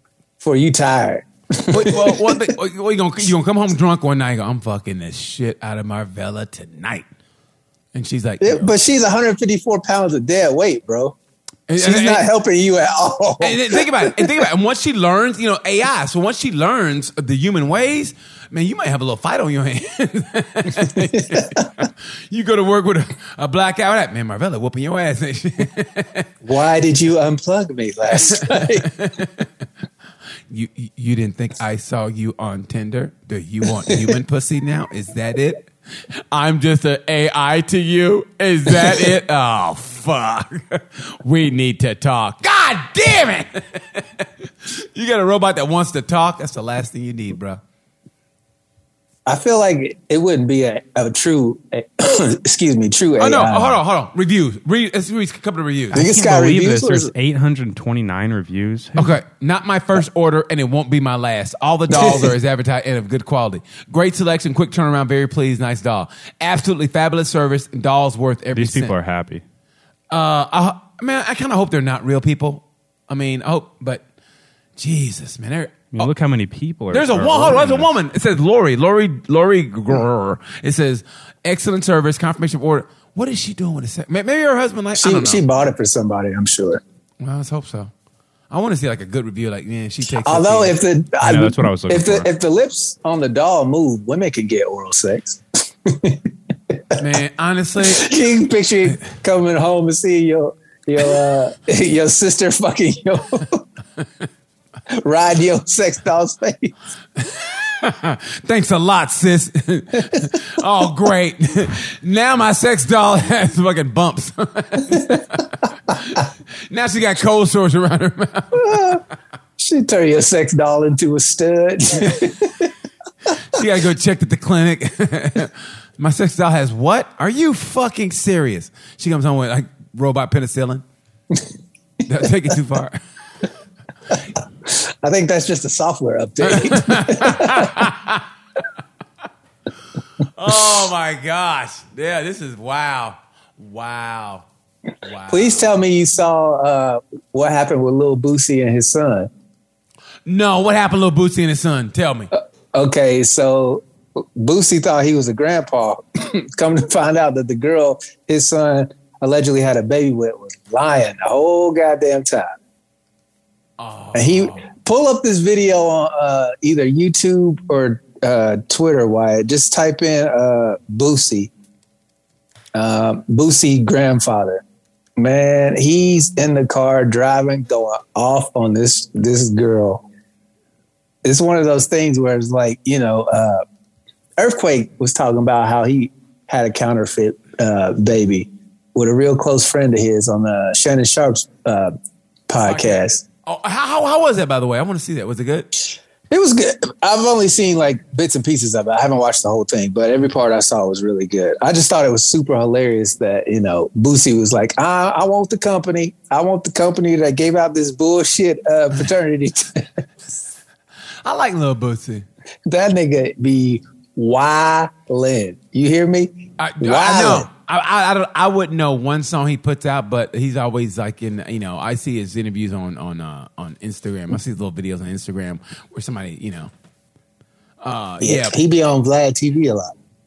For you tired. Wait, well, one thing, well, you gonna you gonna come home drunk one night? and go, I'm fucking the shit out of Marvella tonight, and she's like, Yeah, "Yo." but she's 154 pounds of dead weight, bro. And- She's and- not and- helping you at all. And then think about it. And think about it. And once she learns, you know, AI. So once she learns the human ways, man, you might have a little fight on your hands. you go to work with a, a black out at man, Marvella whooping your ass. ain't she? Why did you unplug me last night? you you- you didn't think I saw you on Tinder? Do you want human pussy now? Is that it? I'm just an AI to you. Is that it? Oh fuck. We need to talk. God damn it! you got a robot that wants to talk. That's the last thing you need, bro. I feel like it wouldn't be a, a true, excuse me, true AI. Oh no! hold on, hold on. Reviews. Re- let's read a couple of reviews. Think it's got believe reviews. this. or Oh, is There's it- 829 reviews. Okay, not my first order, and it won't be my last. All the dolls are as advertised and of good quality. Great selection, quick turnaround, very pleased, nice doll. Absolutely fabulous service, and dolls worth every These cent. people are happy. Uh, I, Man, I kind of hope they're not real people. I mean, I hope, but Jesus, man. they're- I mean, look how many people are. There's a are one. Hold on, ordering there's a this. woman. It says Lori, Lori, Lori. Grr. It says excellent service, confirmation of order. What is she doing with a sec? may- Maybe her husband like. I She don't she know. bought it for somebody, I'm sure. Well, let's hope so. I want to see like a good review. Like, man, she takes. Although it- if the I know, that's what I was looking if the for. if the lips on the doll move, women could get oral sex. man, honestly, Can you picture you coming home and seeing your your uh, your sister fucking your ride your sex doll's face? thanks a lot, sis. oh, great. now my sex doll has fucking bumps. now she got cold sores around her mouth. She turn your sex doll into a stud. She got to go checked at the clinic. My sex doll has what? Are you fucking serious? She comes home with like robot penicillin. Don't take it too far. I think that's just a software update. Oh my gosh. Yeah, this is wow. Wow. Wow. Please tell me you saw uh, what happened with Lil Boosie and his son. No, what happened, little Bootsy and his son? Tell me. Okay, so Boosie thought he was a grandpa. Come to find out that the girl his son allegedly had a baby with was lying the whole goddamn time. Oh. And he pull up this video on uh, either YouTube or uh, Twitter. Wyatt, just type in uh, Boosie, um, Boosie grandfather. Man, he's in the car driving, going off on this this girl it's one of those things where it's like you know uh, earthquake was talking about how he had a counterfeit uh, baby with a real close friend of his on the shannon sharp's uh, podcast Oh, how, how, how was that, by the way? I want to see that. Was it good? it was good i've only seen like bits and pieces of it i haven't watched the whole thing but every part i saw was really good i just thought it was super hilarious that you know boosie was like i, I want the company i want the company that gave out this bullshit uh, paternity I like little Bootsy. that nigga be wildin'. You hear me? I, I know. I, I, I, don't, I wouldn't know one song he puts out, but he's always like in you know. I see his interviews on on uh, on Instagram. I see his little videos on Instagram where somebody you know. Uh, yeah, Yeah, he be on Vlad TV a lot.